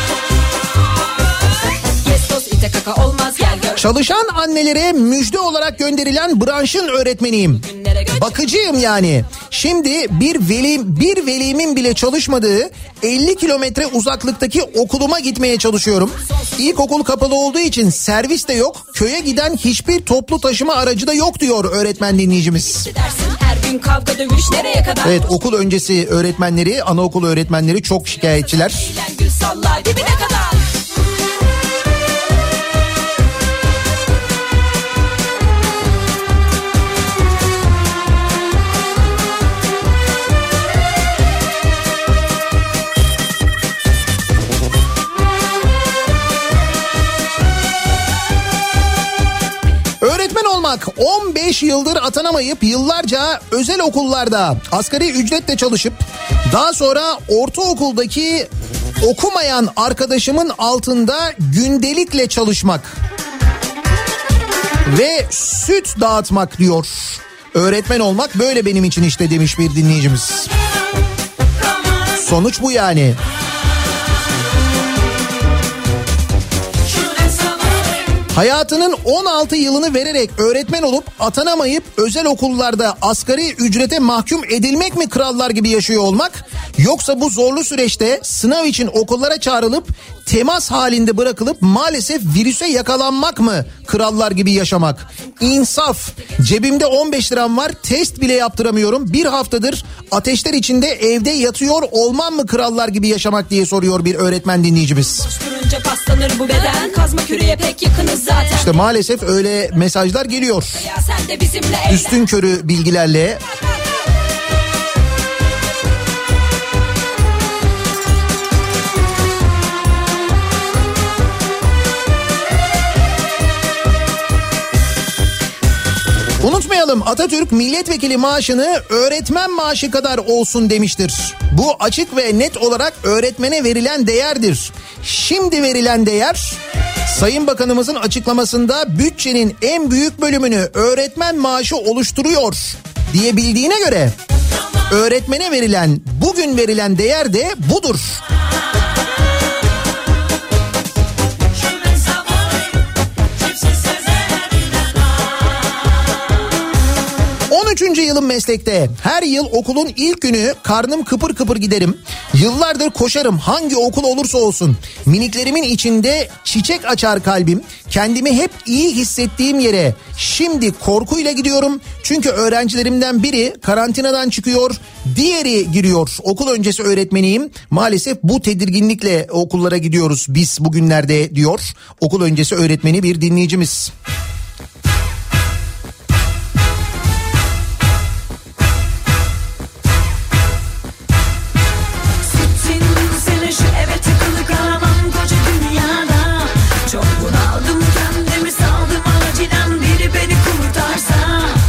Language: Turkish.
Çalışan annelere müjde olarak gönderilen branşın öğretmeniyim. Bakıcıyım yani. Şimdi bir veli bir velimin bile çalışmadığı 50 kilometre uzaklıktaki okuluma gitmeye çalışıyorum. İlkokul kapalı olduğu için servis de yok. Köye giden hiçbir toplu taşıma aracı da yok diyor öğretmen dinleyicimiz. Evet okul öncesi öğretmenleri, anaokul öğretmenleri çok şikayetçiler. Dibine kadar Olmak 15 yıldır atanamayıp yıllarca özel okullarda asgari ücretle çalışıp daha sonra ortaokuldaki okumayan arkadaşımın altında gündelikle çalışmak ve süt dağıtmak diyor. Öğretmen olmak böyle benim için işte demiş bir dinleyicimiz. Sonuç bu yani. Hayatının 16 yılını vererek öğretmen olup atanamayıp özel okullarda asgari ücrete mahkum edilmek mi krallar gibi yaşıyor olmak? Yoksa bu zorlu süreçte sınav için okullara çağrılıp temas halinde bırakılıp maalesef virüse yakalanmak mı krallar gibi yaşamak? İnsaf. Cebimde 15 liram var test bile yaptıramıyorum. Bir haftadır ateşler içinde evde yatıyor olmam mı krallar gibi yaşamak diye soruyor bir öğretmen dinleyicimiz. Durunca paslanır bu beden Kazma küreye pek yakınız zaten İşte maalesef öyle mesajlar geliyor. Üstün körü bilgilerle. Unutmayalım Atatürk milletvekili maaşını öğretmen maaşı kadar olsun demiştir. Bu açık ve net olarak öğretmene verilen değerdir. Şimdi verilen değer Sayın Bakanımızın açıklamasında bütçenin en büyük bölümünü öğretmen maaşı oluşturuyor diyebildiğine göre öğretmene verilen bugün verilen değer de budur. Yılım meslekte. Her yıl okulun ilk günü karnım kıpır kıpır giderim. Yıllardır koşarım hangi okul olursa olsun. Miniklerimin içinde çiçek açar kalbim. Kendimi hep iyi hissettiğim yere şimdi korkuyla gidiyorum. Çünkü öğrencilerimden biri karantinadan çıkıyor, diğeri giriyor. Okul öncesi öğretmeniyim. Maalesef bu tedirginlikle okullara gidiyoruz biz bugünlerde diyor. Okul öncesi öğretmeni bir dinleyicimiz.